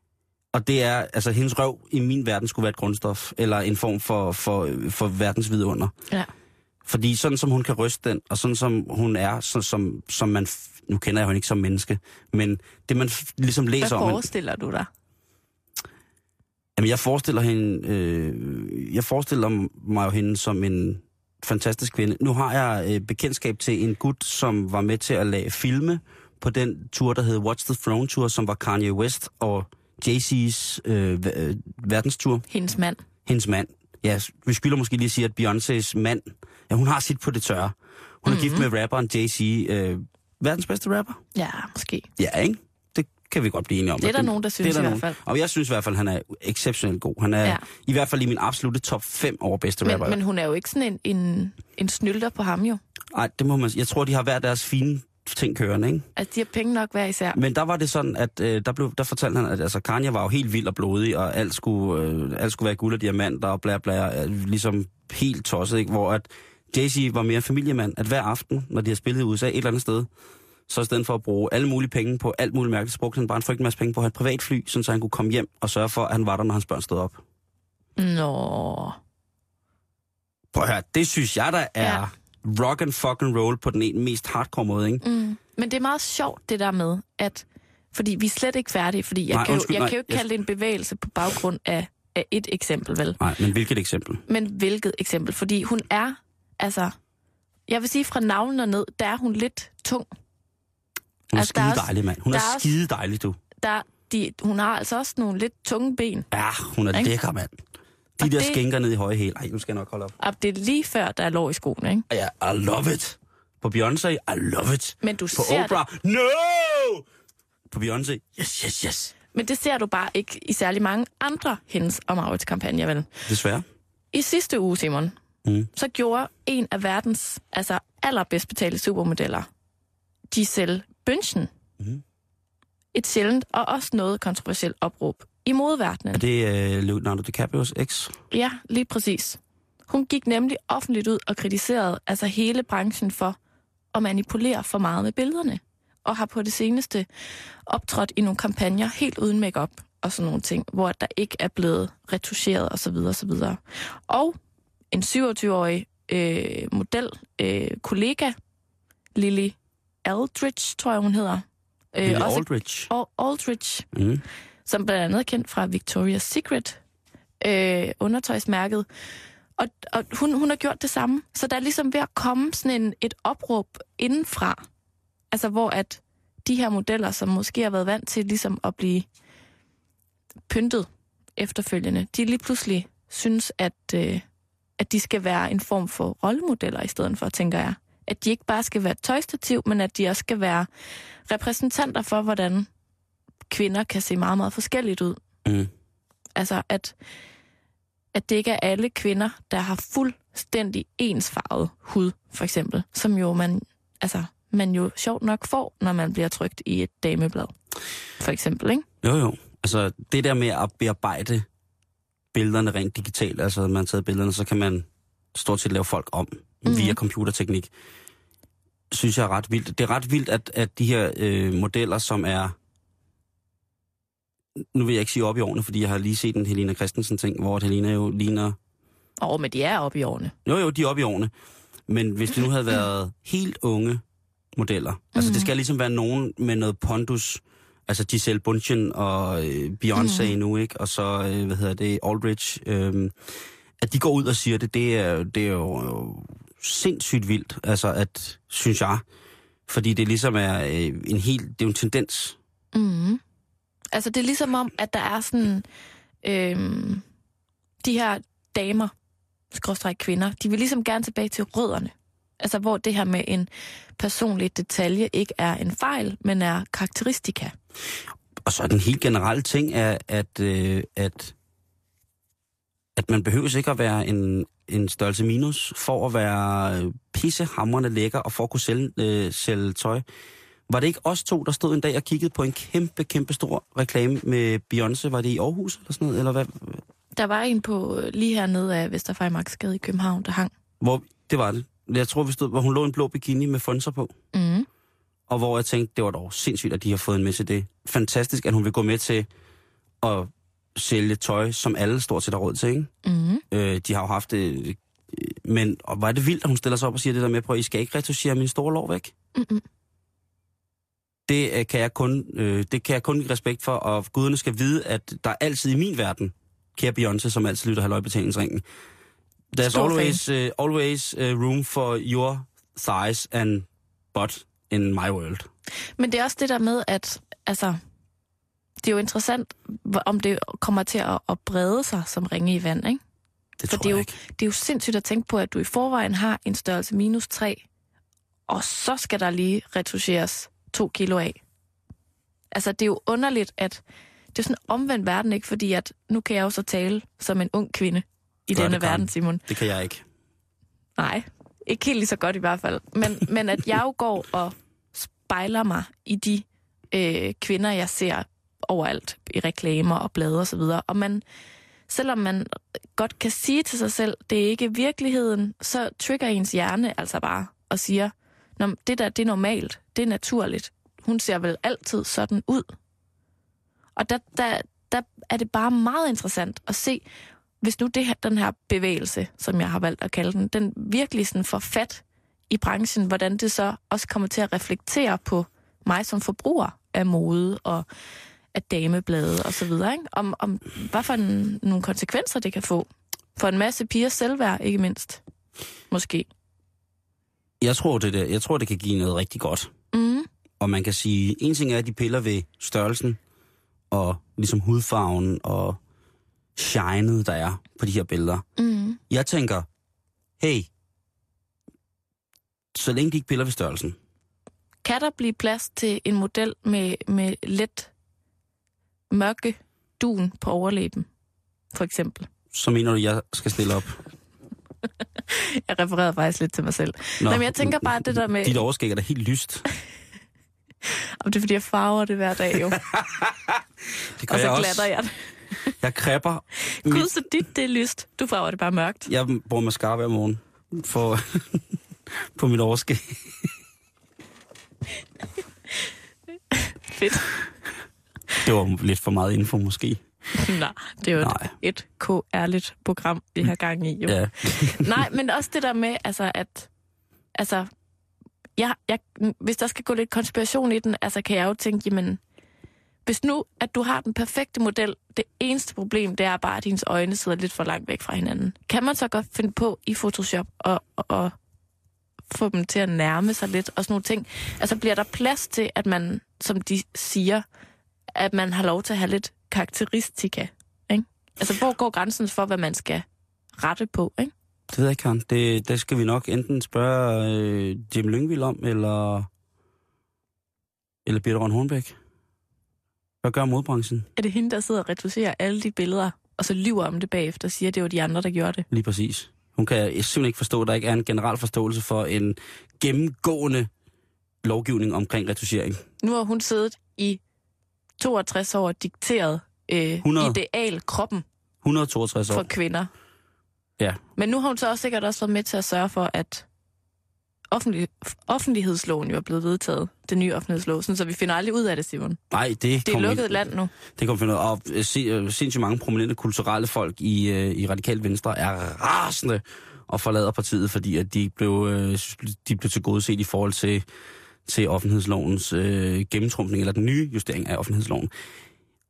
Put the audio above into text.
Og det er, altså hendes røv i min verden skulle være et grundstof, eller en form for, for, for verdens vidunder. Ja. Fordi sådan som hun kan ryste den, og sådan som hun er, så, som, som man, f- nu kender jeg hende ikke som menneske, men det man f- ligesom Hvad læser om... hende- forestiller du dig? Jamen, jeg forestiller hende, øh, jeg forestiller mig jo hende som en fantastisk kvinde. Nu har jeg øh, bekendtskab til en gut, som var med til at lave filme på den tur, der hed Watch the Throne Tour, som var Kanye West og Jay-Z's øh, ver- øh, verdenstur. Hendes mand. Hendes mand, ja, vi skylder måske lige at sige, at Beyoncés mand, ja, hun har sit på det tørre. Hun mm-hmm. er gift med rapperen Jay-Z, øh, verdens bedste rapper. Ja, måske. Ja, ikke? Det kan vi godt blive enige om. Det er At der nogen, der synes det er i der hvert fald. Og jeg synes i hvert fald, han er exceptionelt god. Han er Ja. ja. i hvert fald i min absolute top 5 over bedste Men, rapper. men hun er jo ikke sådan en, en, en snylter på ham jo. Ej, det må man... Jeg tror, de har hver deres fine ting kørende, ikke? Altså, de har penge nok hver især. Men der var det sådan, at øh, der, blev, der fortalte han, at altså, Kanye var jo helt vild og blodig, og alt skulle, øh, alt skulle være guld og diamanter og bla bla, øh, ligesom helt tosset, ikke? hvor at Jay-Z var mere familiemand, at hver aften, når de har spillet i USA et eller andet sted, så i stedet for at bruge alle mulige penge på alt muligt mærkeligt, så brugte han bare en frygtelig masse penge på at have et privatfly, sådan så han kunne komme hjem og sørge for, at han var der, når hans børn stod op. Nå. Prøv at høre, det synes jeg, der er Ja. ja. rock and fucking roll på den ene mest hardcore måde, ikke? Mm. Men det er meget sjovt, det der med, at... Fordi vi er slet ikke færdige, fordi jeg, Nej, kan, undskyld, jo, jeg nej, kan jo ikke jeg- kalde det en bevægelse på baggrund af, af et eksempel, vel? Nej, men hvilket eksempel? Men hvilket eksempel? Fordi hun er, altså... Jeg vil sige, fra navlen og ned, der er hun lidt tung. Hun er Altså, altså, der er skide også- dejlig, mand. Hun der er, er også- skide dejlig, du. Der, de, hun har altså også nogle lidt tunge ben. Ja, hun er Ikke? lækker, mand. De Og der det- det... skænker ned i høje hæl. Ej, nu skal jeg nok holde op. Og det er lige før, der er lår i skoene, ikke? Ja, I love it. På Beyoncé, I love it. Men du På ser Oprah, no! På Beyoncé, yes, yes, yes. Men det ser du bare ikke i særlig mange andre hendes og Maurits kampagner, vel? Desværre. I sidste uge, Simon, mm. Mm. så gjorde en af verdens altså, allerbedst betalte supermodeller, Giselle Bündchen, mm. Mhm. et sjældent og også noget kontroversielt opråb i modverdenen. Er det øh, Leonardo DiCaprio's eks? Ja, lige præcis. Hun gik nemlig offentligt ud og kritiserede altså hele branchen for at manipulere for meget med billederne. Og har på det seneste optrådt i nogle kampagner helt uden makeup og sådan nogle ting, hvor der ikke er blevet retuscheret osv. osv. Og en 27-årig øh, model, øh, kollega, Lily Aldridge, tror jeg hun hedder. Øh, Øh, også- Aldridge. og Aldridge, Mhm. som blandt andet er kendt fra Victoria's Secret, øh, undertøjsmærket. Og, og hun, hun har gjort det samme. Så der er ligesom ved at komme sådan en, et opråb indenfra, altså hvor at de her modeller, som måske har været vant til ligesom at blive pyntet efterfølgende, de lige pludselig synes, at, øh, at de skal være en form for rollemodeller i stedet for, tænker jeg. At de ikke bare skal være et tøjstativ, men at de også skal være repræsentanter for, hvordan kvinder kan se meget, meget forskelligt ud. Mm. Altså, at, at det ikke er alle kvinder, der har fuldstændig ensfarvet hud, for eksempel, som jo man, altså, man jo sjovt nok får, når man bliver trygt i et dameblad, for eksempel, ikke? Jo, jo. Altså, det der med at bearbejde billederne rent digitalt, altså man har taget billederne, så kan man stort set lave folk om mm-hmm. via computerteknik. Synes jeg er ret vildt. Det er ret vildt, at, at de her øh, modeller, som er... Nu vil jeg ikke sige op i årene, fordi jeg har lige set en Helena Christensen-ting, hvor at Helena jo ligner... Og men de er oppe i årene. Jo, jo, de er oppe i årene. Men hvis det nu havde været helt unge modeller, mm. altså det skal ligesom være nogen med noget pondus, altså Giselle Bundchen og øh, Beyoncé mm. nu, ikke? Og så, øh, hvad hedder det, Aldridge. Øh, at de går ud og siger det, det er, det er jo øh, sindssygt vildt, altså at, synes jeg, fordi det ligesom er øh, en helt, det er jo en tendens. Mm. Altså, det er ligesom om, at der er sådan... Øhm, de her damer, skråstræk kvinder, de vil ligesom gerne tilbage til rødderne. Altså, hvor det her med en personlig detalje ikke er en fejl, men er karakteristika. Og så er den helt generelle ting, er, at, øh, at, at man behøver ikke at være en, en størrelse minus for at være øh, pissehamrende lækker og for at kunne sælge, øh, sælge tøj. Var det ikke os to, der stod en dag og kiggede på en kæmpe, kæmpe stor reklame med Beyoncé? Var det i Aarhus eller sådan noget? Eller hvad? Der var en på øh, lige hernede af Vesterfejmarksgade i København, der hang. Hvor, det var det. Jeg tror, vi stod, hvor hun lå i en blå bikini med fonser på. Mm. Og hvor jeg tænkte, det var dog sindssygt, at de har fået en med til det. Fantastisk, at hun vil gå med til at sælge tøj, som alle stort set har råd til, ikke? Mm. Øh, de har jo haft det... Øh, men og hvor er det vildt, at hun stiller sig op og siger det der med, prøv at I skal ikke retuschere min store lår væk. Mm-mm. Det, øh, kan jeg kun, øh, det kan jeg kun give respekt for, og guderne skal vide, at der er altid i min verden, kære Beyoncé, som altid lytter halvøjbetalingsringen, there's Stor fan. always, uh, always uh, room for your thighs and butt in my world. Men det er også det der med, at altså, det er jo interessant, hvor- om det kommer til at, at brede sig som ringe i vand, ikke? Det For tror det er, jeg jo, ikke. det er jo sindssygt at tænke på, at du i forvejen har en størrelse minus 3, og så skal der lige retuscheres 2 kilo af. Altså, det er jo underligt, at det er sådan en omvendt verden, ikke? Fordi at nu kan jeg jo så tale som en ung kvinde i Gør det, denne Karen. verden, Simon. Det kan jeg ikke. Nej, ikke helt lige så godt i hvert fald. Men, men at jeg jo går og spejler mig i de øh, kvinder, jeg ser overalt i reklamer og blade og så videre. Og man, selvom man godt kan sige til sig selv, det er ikke virkeligheden, så trigger ens hjerne altså bare og siger, Nå, men det der, det er normalt, det er naturligt. Hun ser vel altid sådan ud. Og der, der, der er det bare meget interessant at se, hvis nu det her, den her bevægelse, som jeg har valgt at kalde den, den virkelig sådan får fat i branchen, hvordan det så også kommer til at reflektere på mig som forbruger af mode og af dameblade og så videre, ikke? Om, om hvad for en, nogle konsekvenser det kan få. For en masse piger selvværd, ikke mindst. Måske. Jeg tror, det der, jeg tror, det kan give noget rigtig godt. Mm. Og man kan sige, en ting er, at de piller ved størrelsen, og ligesom hudfarven og shinet, der er på de her billeder. Mm. Jeg tænker, hey, så længe de ikke piller ved størrelsen, Kan der blive plads til en model med, med let mørke dun på overlæben? For eksempel. så mener du, at jeg skal stille op. Jeg refererede faktisk lidt til mig selv. Nå, Nå, men jeg tænker bare, at det der med... Dit overskæg er da helt lyst. Om det er, fordi jeg farver det hver dag, jo. Det og så glatter jeg det. Jeg kræpper. Gud, så dit, det er lyst. Du farver det bare mørkt. Jeg bruger mascara hver morgen for, på mit overskæg. Fedt. Det var lidt for meget info måske. Nej, det er jo Nej. et, et ærligt program, vi har gang i, jo. Ja. Nej, men også det der med, altså, at... Altså, jeg, jeg, hvis der skal gå lidt konspiration i den, altså, kan jeg jo tænke, jamen... Hvis nu, at du har den perfekte model, det eneste problem, det er bare, at dines øjne sidder lidt for langt væk fra hinanden. Kan man så godt finde på i Photoshop og, og, og få dem til at nærme sig lidt og sådan nogle ting? Altså, bliver der plads til, at man, som de siger, at man har lov til at have lidt karakteristika, ikke? Altså, hvor går grænsen for, hvad man skal rette på, ikke? Det ved jeg ikke, Karen. Det, det skal vi nok enten spørge øh, Jim Lyngvild om, eller, eller Birte Rønn Hornbæk. Hvad gør modbranchen? Er det hende, der sidder og retuscherer alle de billeder, og så lyver om det bagefter og siger, at det var de andre, der gjorde det? Lige præcis. Hun kan simpelthen ikke forstå, at der ikke er en generel forståelse for en gennemgående lovgivning omkring retuschering. Nu har hun siddet i 62 år og dikteret øh, 100. ideal kroppen 162 år. for kvinder. Ja. Men nu har hun så også sikkert også været med til at sørge for, at offentlig, offentlighedsloven jo er blevet vedtaget, den nye offentlighedslov, sådan, så vi finder aldrig ud af det, Simon. Nej, det, Det er kom lukket ikke- land nu. Det kommer finde ud af. Og øh, se, øh, sindssygt mange prominente kulturelle folk i, øh, i Radikal Venstre er rasende og forlader partiet, fordi at de blev, øh, synes, de blev til gode set i forhold til, til offentlighedslovens øh, gennemtrumpning, eller den nye justering af offentlighedsloven.